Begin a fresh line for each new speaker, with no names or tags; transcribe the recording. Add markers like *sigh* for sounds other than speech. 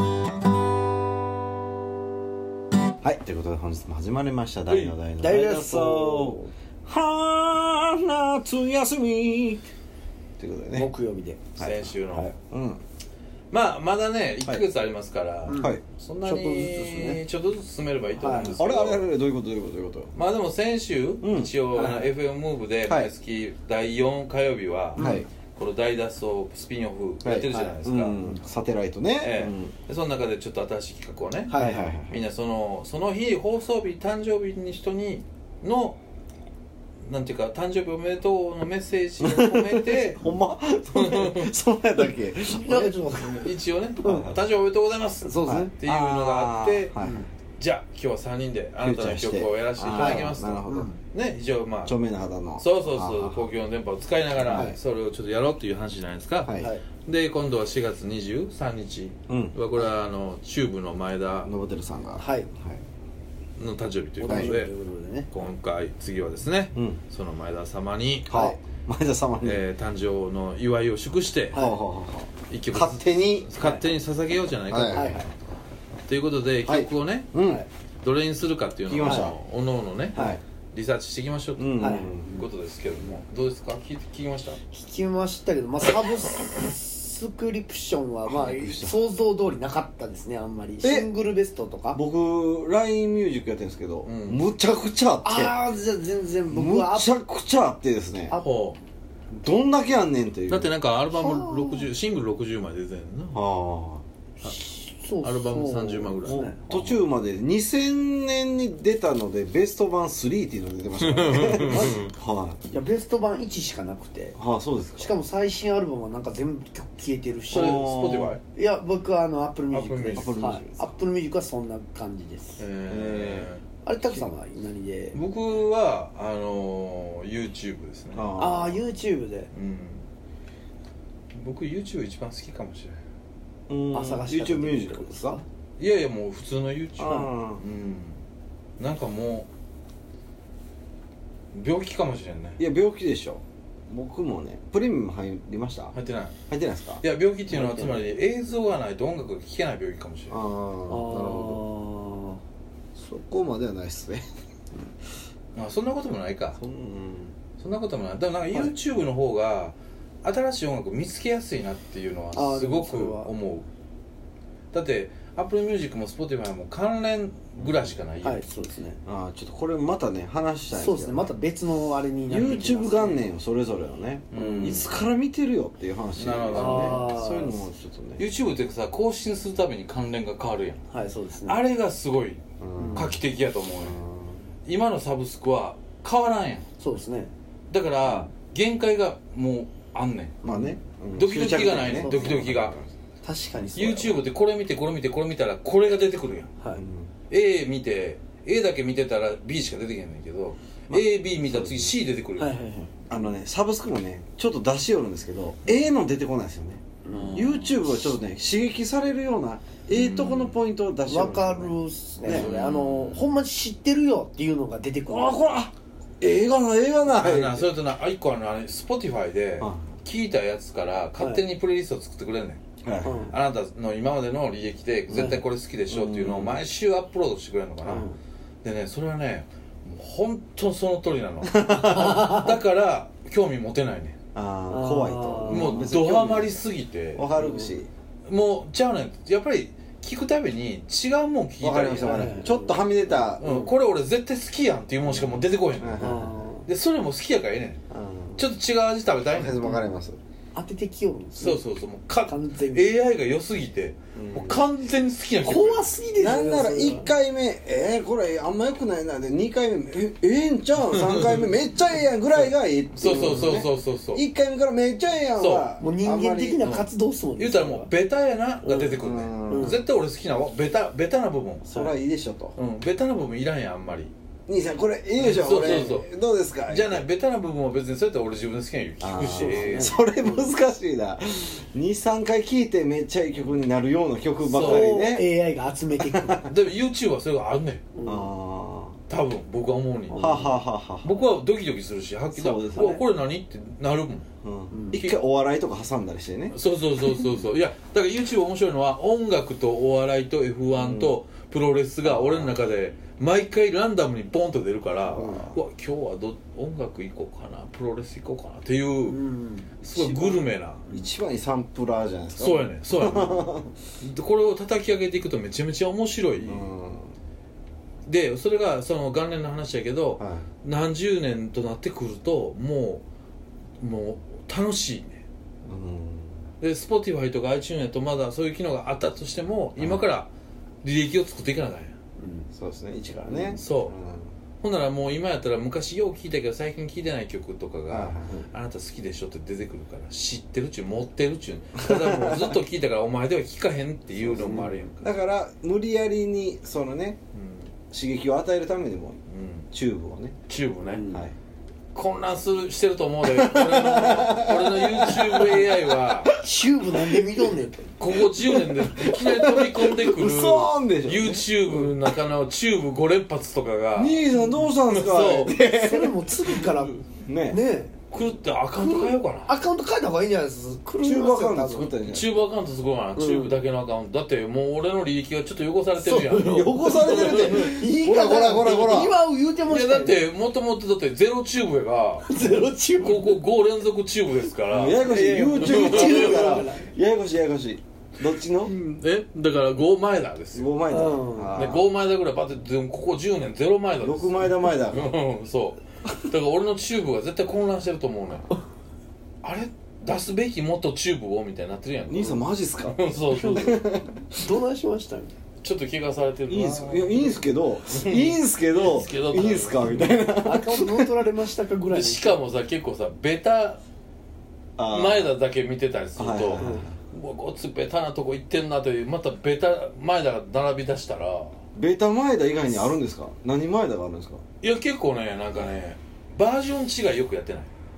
はいということで本日も始まりました大の大の
大脱
脱
走
走はー夏休みということでね
木曜日で
先週の、
はい
うん
まあまだね1ヶ月ありますから、
はい
そんな
ちょっとずつですね
にちょっとずつ進めればいいと思うんです
あ
け
れ
ど、
あれあれどういうことどういうことどういうこと
まあでも先週、
ん
一応、
はい
FM ムーブで
はい
毎月第4火曜日は、
はい
この大脱走スピンオフ
はい
やってるじゃないです
う
か、
んサテライトね、
ええ
うん
でその中でちょっと新しい企画をね、
はい
はいはいはい
みんなそのその日放送日誕生日に人にのなんていうか誕生日おめでとうのメッセージを込め
*laughs*
て
ほんまそんなそんなんやったっけ
なんかちょっと
一応ね「誕生日おめでとうございます」
そうですね
っていうのがあって
はい
じゃあ今日は3人であなたの曲をやらせていただきます
あーなるほど、
ね非常にまあ
著
そう
名な肌の
そうそ
あ
う公共の電波を使いなが
は
ら
い
それをちょっとやろうっていう話じゃないですか、
ーはい、
はい
で今度は4月23日
うん
はこれはあのチューブの前田
ノボテルさんがは
はい
の誕生日という
お
こ
誕
と
生日
で、
ということでね
今回次はですね、
うん
その前田様に、
は
はいい、
前田様に、
えー誕生の祝いを祝して、
はあはあはあは
一
あ
曲
勝手に
勝手に捧げようじゃないかと、
はい
はいはい
ということで
はい
曲をね、
うん
はい
どれにするかっていう
聞き
の
ました
をおのおのね、
はい
リサーチしていきましょうと、
うん、
はい
いうことですけどもどうですか聞い聞きました
聞きましたけどまあサブスクリプションはまあ想像通りなかったですねあんまりシングルベストとか
僕 LINE ミュージックやってるんですけど、
ん
むちゃくちゃあって
ああじゃあ全然僕
む
は
ちゃくちゃあってですね
あ
ほ
どんだけあんねんという
うだってなんかアルバム60シングル60枚出てんのな
は
そうそう
アルバム30万ぐ
あ
らい
も
そう
う
ですね
途中まで2000年に出たのでベスト版3っていうのが出てましたから *laughs* ねはい
いやベスト版1しかなくて
はあそうですか
しかも最新アルバムはなんか全部曲消えてるし
それ
あ
Spotify?
いや僕はあのアップルミュージックです
Apple Music
はいアップルミュージックはそんな感じです、
え
あれタクさんは何で
ー、僕はあのー、YouTube ですね
ああ YouTube で
うん僕 YouTube 一番好きかもしれない
うん
あ探した
YouTube ミュージックですか
いやいやもう普通の YouTube
あー
うんなんかもう病気かもしれんね
いや病気でしょ僕もねプレミアム入りました入
入ってない
ってないですか
いや病気っていうのはつまり映像がないと音楽が聴けない病気かもしれ
ああ
ない
あ
ほど
ー
そこまではないっすね
あそんなこともないか
そん
そんなこともないでもなんか YouTube の方が新しい音楽見つけやすいなっていうの
あ
は
ー
す
で
ご
もそ
く
れは
思うだって Apple Music も Spotify も関連ぐらいしかないよ、
はいそうですね
ああちょっとこれまたね話したいん
そうですねまた別のあれになってき
YouTube
ます
元年をそれぞれのね、
うん
いつから見てるよっていう話
なるほど
なんですよねそ
あー
ういうのもちょっとね
YouTube ってさ更新するたびに関連が変わるやん
はいそうですね
あれがすごい
うん
画期的やと思うよ、今のサブスクは変わらんやん
そうですね
だから限界がもうあんねん
まあね、うん
ドキドキがない
執着点
ね
そう
ドキドキが
確かにそうやわ
YouTube ってこれ見てこれ見てこれ見たらこれが出てくるやん
はい
A 見て A だけ見てたら B しか出てけんねんけど、AB 見たら次 C 出てくるや
は
ん、
いはいはい
あのねサブスクもねちょっと出しよるんですけどええの出てこないですよね、YouTube はちょっとね刺激されるようなええとこのポイントを出しよる
わ
んですよ
か
ね、
るっすね
ね
それあのほんまに知ってるよっていうのが出てくる
あこれあ映画な映画な
あのなそれとなあ一個あのあれ Spotify で
うん
聞いたやつから勝手にプレイリストを作ってくれんねん、
はい
うん
あなたの今までの履歴で絶対これ好きでしょっていうのを毎週アップロードしてくれるのかな、
うん
でねそれはねもう本当その通りなの *laughs* だから興味持てないね
あ
あ
ー
ー
怖いと
もうドハマりすぎて
わかるし
もうじゃあねやっぱり聞くたびに違うもん聞
わ
い
か
た
り
り
ますわかりま
は
す
い
ちょっとはみ出た
うん、これ俺絶対好きやんっていうもんしかもう出てこへん、
はい
あ
でそれも好きやからええねん
うん
ちょっと違う味食べたいねん、
わかります
ー当ててきよるんですね
そうそうそうもうか
完全に
AI が良すぎて、もう完全に好きな人
怖すぎでしょ
なんなら
それは
1回目えー、これあんまよくないなで2回目えええん
*laughs*
ちゃうん3回目めっちゃええやんぐらいがいいってい
そうそうそう
う
そうそうそう
1回目からめっちゃええやんは
もう人間的
あん
な
まり
活動っすもん
言うたらもうベタやなが出てくるね、
うん
絶対俺好きなわベタベタな部分
そりゃいいでしょと
うんベタな部分いらんやんあんまり
兄さんこれいいでしょ
そう
こ
そう
れ
そう
どうですか
じゃあねベタな部分は別にそうやって俺自分の好きな曲聞くしええ
それ難しいな23回聴いてめっちゃいい曲になるような曲ばかりね
ね AI が集めていく
*laughs*
やんでも YouTube はそれがあるねん
ああ
多分僕は思うに
はあ、はあはあはあ
僕はドキドキするしはっきり
そうですね
うわこれ何?」ってなるもん
うん
うん
一回お笑いとか挟んだりしてね
そうそうそうそうそういやだから YouTube 面白いのは音楽とお笑いと F1 とプロレスが俺の中で毎回ランダムにボンと出るから、う
うん
わ今日はど音楽行こうかなプロレス行こうかなっていううんすごいグルメな
一番にサンプラーじゃないですか
そうやねそうやねでこれを叩き上げていくとめちゃめちゃ面白い、
うん
でそれがその元年の話やけど、
は
何十年となってくるともうもう楽しいね
いうん
で Spotify とか iTunes やとまだそういう機能があったとしても今から履歴を作っていかなあかんやん
そうですね一からね
そうんほんならもう今やったら昔よう聴いたけど最近聴いてない曲とか
はいは
が
い
「あなた好きでしょ」って出てくるから知ってるっちゅう持ってるっちゅうただもうずっと聴いたからお前では聴かへんっていうのもあるやんか
だから無理やりにそのね刺激を与えるために
うん
も
うん
チューブをね、
チューブね、
うん
はい
混乱するしてると思うで俺の俺の YouTubeAI は
チューブなんで見とんねんと
ここ10年でいきなり飛び込んでくる
嘘んでしょ
YouTube の中のチューブ5連発とかが
兄さんどうしたんですか
そう
それも次からね
ね
え
狂ってアカウント変えようかな
アカウント変えた方がいいんじゃないですか
チューブアカウント作ったたんじゃない
チューブアカウントすごいかな、チューブだけのアカウントだってもう俺の履歴がちょっと汚されてるやん
そうよ
汚されて
*laughs*
るって
いい
ほらほらほらほら
今を言うてま
いや
した
だ
よ
ってもともとだってゼロチューブやが
*laughs* ゼロチューブ
ここ5連続チューブですから
ややこしい YouTube チューブ
*laughs*
から
いや
ややこしいややこしいどっちの
えだから5前だですよ
5枚だ
うん
あ
で
ー
5前だぐらいバッてでもここ10年0前だです
6枚だ前だ
うんそうだから俺のチューブが絶対混乱してると思うねあれ出すべきもっとチューブをみたいになってるやん
兄さんマジっすか
うんそうそうそう
どないしました
ちょっと怪我されてる
い
ない
んすいやいいんすけどいいんすけ
いいん
ど
すけど
いいんすかみたいな
アカウント乗っ取られましたかぐらい
でしかもさ結構さベタ
あー
前田だけ見てたりする
はい
と
はいはいう
わこいつベタなとこ行ってんなというまたベタ前田が並び出したら
ベタ前だ以外にあるんですか何前だがあるんですか
いや結構ねなんかねバージョン違いよくやってない